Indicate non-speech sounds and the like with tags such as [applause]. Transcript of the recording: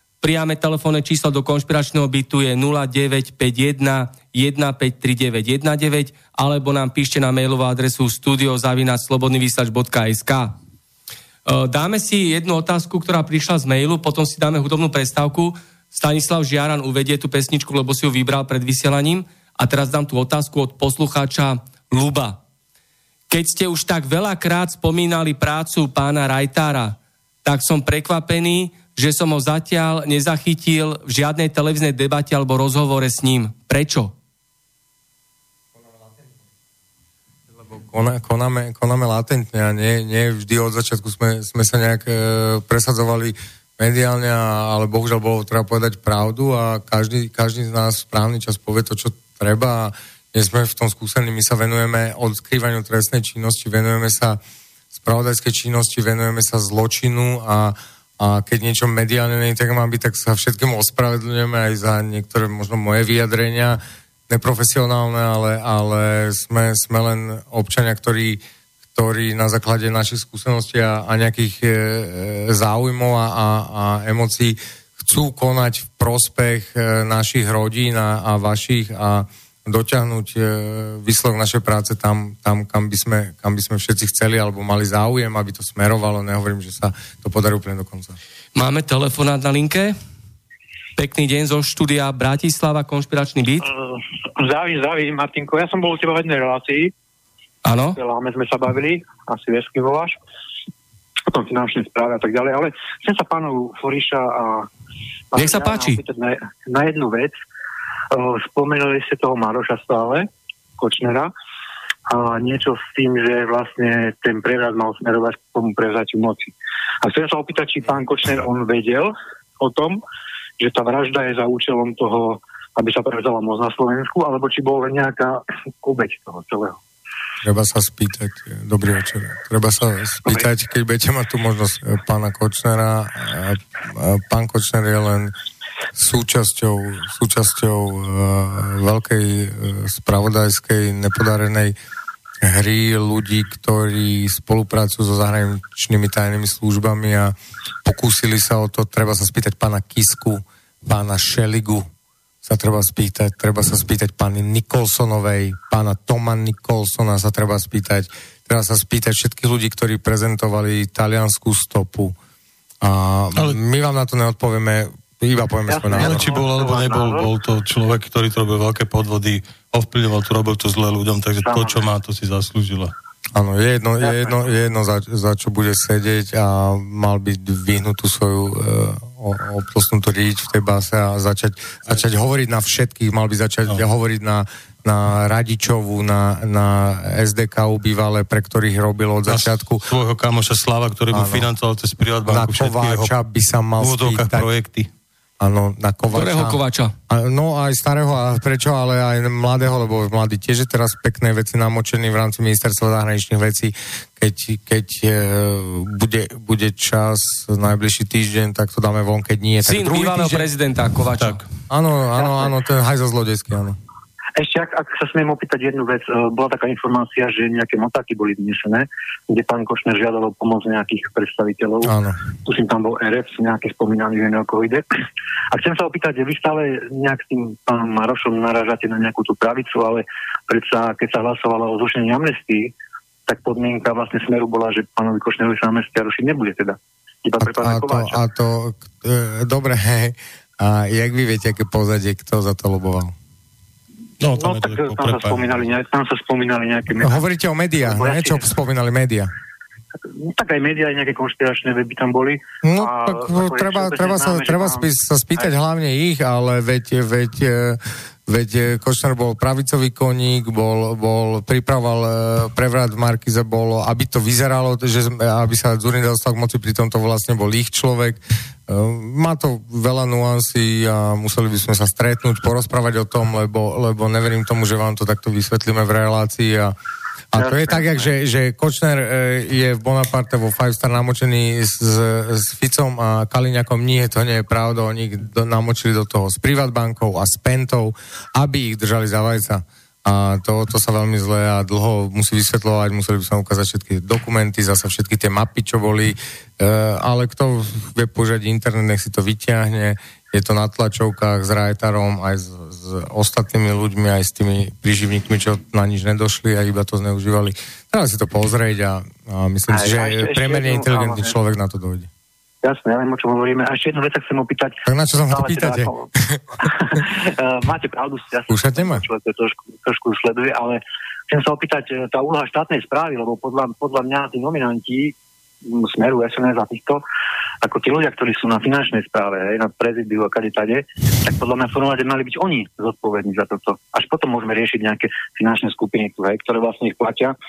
Priame telefónne číslo do konšpiračného bytu je 0951 153919 alebo nám píšte na mailovú adresu studiozavinačslobodnyvysač.sk e, Dáme si jednu otázku, ktorá prišla z mailu, potom si dáme hudobnú prestávku. Stanislav Žiaran uvedie tú pesničku, lebo si ju vybral pred vysielaním. A teraz dám tú otázku od poslucháča Luba. Keď ste už tak veľakrát spomínali prácu pána Rajtára, tak som prekvapený, že som ho zatiaľ nezachytil v žiadnej televíznej debate alebo rozhovore s ním. Prečo? Lebo konáme, konáme latentne a nie, nie vždy od začiatku sme, sme sa nejak e, presadzovali mediálne, ale bohužiaľ bolo treba povedať pravdu a každý, každý z nás správny čas povie to, čo treba nie sme v tom skúsení, my sa venujeme odkrývaniu trestnej činnosti, venujeme sa spravodajskej činnosti, venujeme sa zločinu a, a keď niečo mediálne nie tak má byť, tak sa všetkému ospravedlňujeme aj za niektoré možno moje vyjadrenia, neprofesionálne, ale, ale sme, sme len občania, ktorí, ktorí na základe našich skúseností a, a nejakých e, e záujmov a, a, a emócií chcú konať v prospech e, našich rodín a, a vašich a dotiahnuť e, výsledok našej práce tam, tam kam, by sme, kam by sme všetci chceli alebo mali záujem, aby to smerovalo. Nehovorím, že sa to podarí úplne do konca. Máme telefonát na linke. Pekný deň zo štúdia Bratislava, konšpiračný byt. Zdraví, zdraví, Martinko. Ja som bol u teba v jednej relácii. Áno. Láme sme sa bavili, asi vieš, kým voláš. O tom finančnej správe a tak ďalej. Ale chcem sa pánovu Foriša a... Nech sa páči. Na, na jednu vec. Spomenuli ste toho Maroša stále, Kočnera, a niečo s tým, že vlastne ten prevrat mal smerovať k tomu prevzatiu moci. A chcem sa opýtať, či pán Kočner on vedel o tom, že tá vražda je za účelom toho, aby sa prevzala moc na Slovensku, alebo či bola nejaká obeď toho celého. Treba sa spýtať, dobrý večer, treba sa spýtať, keď budete mať tu možnosť e, pána Kočnera, pán Kočner je len súčasťou, súčasťou uh, veľkej uh, spravodajskej nepodarenej hry ľudí, ktorí spolupracujú so zahraničnými tajnými službami a pokúsili sa o to, treba sa spýtať pána Kisku, pána Šeligu, sa treba spýtať, treba sa spýtať pani Nikolsonovej, pána Toma Nikolsona sa treba spýtať, treba sa spýtať všetkých ľudí, ktorí prezentovali talianskú stopu. A Ale... my vám na to neodpovieme iba povieme svoj názor. či bol alebo nebol, bol to človek, ktorý to robil veľké podvody, ovplyvňoval to, robil to zle ľuďom, takže to, čo má, to si zaslúžila. Áno, je jedno, je jedno, je jedno za, za čo bude sedieť a mal by vyhnutú svoju uh, obtlosnutú ríč v tej base a začať, začať hovoriť na všetkých, mal by začať no. hovoriť na, na Radičovu, na, na SDK bývalé, pre ktorých robil od začiatku. svojho kamoša Slava, ktorý mu financoval cez Privatbanku všetky jeho by sa mal projekty Áno, na Kovača. Ktorého Kovača? A, no aj starého a prečo, ale aj mladého, lebo mladý tiež je teraz pekné veci namočený v rámci ministerstva zahraničných vecí. Keď, keď e, bude, bude čas najbližší týždeň, tak to dáme von, keď nie. Syn tak bývalého týždeň... prezidenta Kovača. Tak. Áno, áno, áno, ten hajzo zlodejský, áno. Ešte, ak, ak sa smiem opýtať jednu vec, e, bola taká informácia, že nejaké motáky boli vynesené, kde pán Košner žiadal o pomoc nejakých predstaviteľov. Áno. si tam bol RF, nejaké spomínaný, neviem, o koho ide. A chcem sa opýtať, že vy stále nejak s tým pánom Marošom narážate na nejakú tú pravicu, ale predsa, keď sa hlasovalo o zrušení amnestii, tak podmienka vlastne smeru bola, že pánovi Košnerovi sa amnestia rušiť nebude teda. Iba pre pána a, to, a to, e, dobre, hej. [laughs] A jak vy viete, aké pozadie, kto za to loboval? No, tam, no, tak tam sa, spomínali, tam sa spomínali nejaké... No, hovoríte o médiách, ne? Čo spomínali médiá? No, tak aj médiá, aj nejaké konšpiračné weby tam boli. No, a, tak treba, treba, sa, treba sa spýtať aj. hlavne ich, ale veď, veď, e, veď e, Košner bol pravicový koník, bol, bol pripravoval e, prevrat Markize, bolo, aby to vyzeralo, že, aby sa Zurinda dostal k moci, pritom to vlastne bol ich človek. Má to veľa nuancí a museli by sme sa stretnúť, porozprávať o tom, lebo, lebo neverím tomu, že vám to takto vysvetlíme v relácii a a to je tak, jak, že, že Kočner e, je v Bonaparte vo Five Star namočený s, s Ficom a Kaliňakom. Nie, to nie je pravda. Oni do, namočili do toho s Privatbankou a s Pentou, aby ich držali za vajca. A to, to sa veľmi zle a dlho musí vysvetľovať, museli by sa ukázať všetky dokumenty, zase všetky tie mapy, čo boli, E, ale kto vie požiať internet, nech si to vyťahne. Je to na tlačovkách s Rajtarom, aj s, s ostatnými ľuďmi, aj s tými príživníkmi, čo na nič nedošli a iba to zneužívali. Treba si to pozrieť a, a myslím aj, si, že ešte, premerne inteligentný áno, človek na to dojde. Jasné, ja viem, o čom hovoríme. A ešte jednu vec chcem opýtať. Tak na čo sa ma to pýtate? Teda, [laughs] máte pravdu, ja Skúšate ma? Človek to trošku, trošku sleduje, ale chcem sa opýtať, e, tá úloha štátnej správy, lebo podľa, podľa mňa tí nominanti smeru SNS a týchto, ako tí ľudia, ktorí sú na finančnej správe, hej, na prezidiu a kade tade, tak podľa mňa formovať mali byť oni zodpovední za toto. Až potom môžeme riešiť nejaké finančné skupiny ktoré vlastne ich platia.